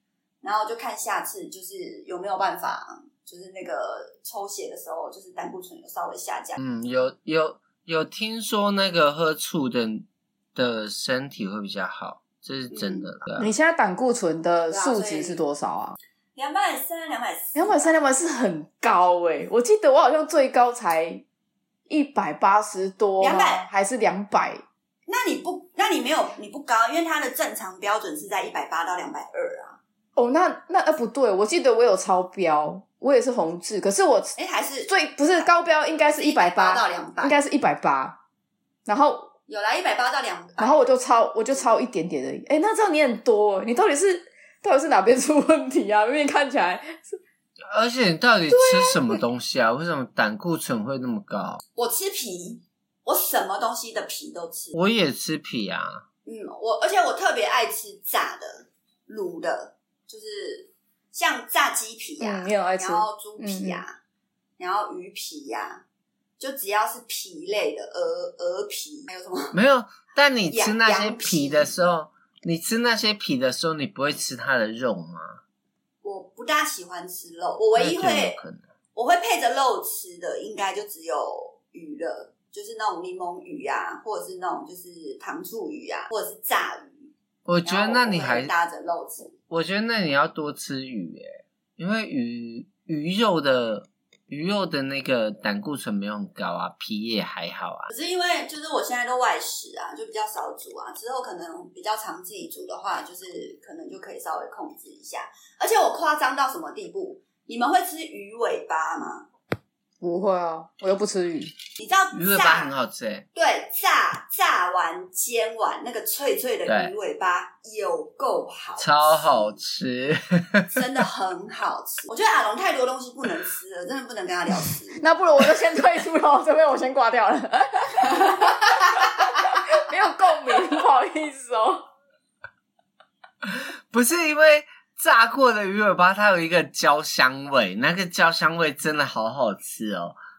然后就看下次就是有没有办法，就是那个抽血的时候，就是胆固醇有稍微下降。嗯，有有有听说那个喝醋的的身体会比较好，这是真的啦。 嗯你现在胆固醇的数值是多少啊？两百三、两百四、两百三、两百四很高哎、我记得我好像最高才一百八十多吗， 200还是两百？那你不，那你没有你不高，因为它的正常标准是在一百八到两百二啊。哦，那那呃不对，我记得我有超标，我也是红字，可是我哎，还是最不是高标应该是一百180八到两应百，该是一百八，然后有啦，一百八到两百。然后我就超，我就超一点点而已。哎、那这样你很多、你到底是到底是哪边出问题啊？明明看起来而且你啊到底吃什么东西啊？为什么胆固醇会那么高？我吃皮，我什么东西的皮都吃。我也吃皮啊，嗯，我而且我特别爱吃炸的、卤的，就是像炸鸡皮呀、嗯你很爱吃嗯然后猪皮呀、然后鱼皮呀、就只要是皮类的，鹅鹅皮，还有什么？没有。但你羊吃那些羊皮皮的时候，你吃那些皮的时候，你不会吃它的肉吗？我不大喜欢吃肉，我唯一那就有会可能。我会配着肉吃的，应该就只有鱼了，就是那种柠檬鱼呀、或者是那种就是糖醋鱼呀、或者是炸鱼。我觉然得后那我你会还，搭着肉吃，我觉得那你要多吃鱼诶、因为鱼鱼肉的鱼肉的那个胆固醇没有很高啊，皮也还好啊。可是因为就是我现在都外食啊，就比较少煮啊，之后可能比较常自己煮的话，就是可能就可以稍微控制一下。而且我夸张到什么地步？你们会吃鱼尾巴吗？不会啊，我又不吃鱼。你知道鱼尾巴很炸好吃欸诶、对炸炸完煎完那个脆脆的对鱼尾巴有够好，超，好吃。 真的很好吃。我觉得阿龙太多东西不能吃了，真的不能跟他聊 吃。那不如我就先退出了，这边我先挂掉了。 没有共鸣，不好意思哦。不是因为炸过的鱼尾巴，它有一个焦香味，那个焦香味真的好好吃哦，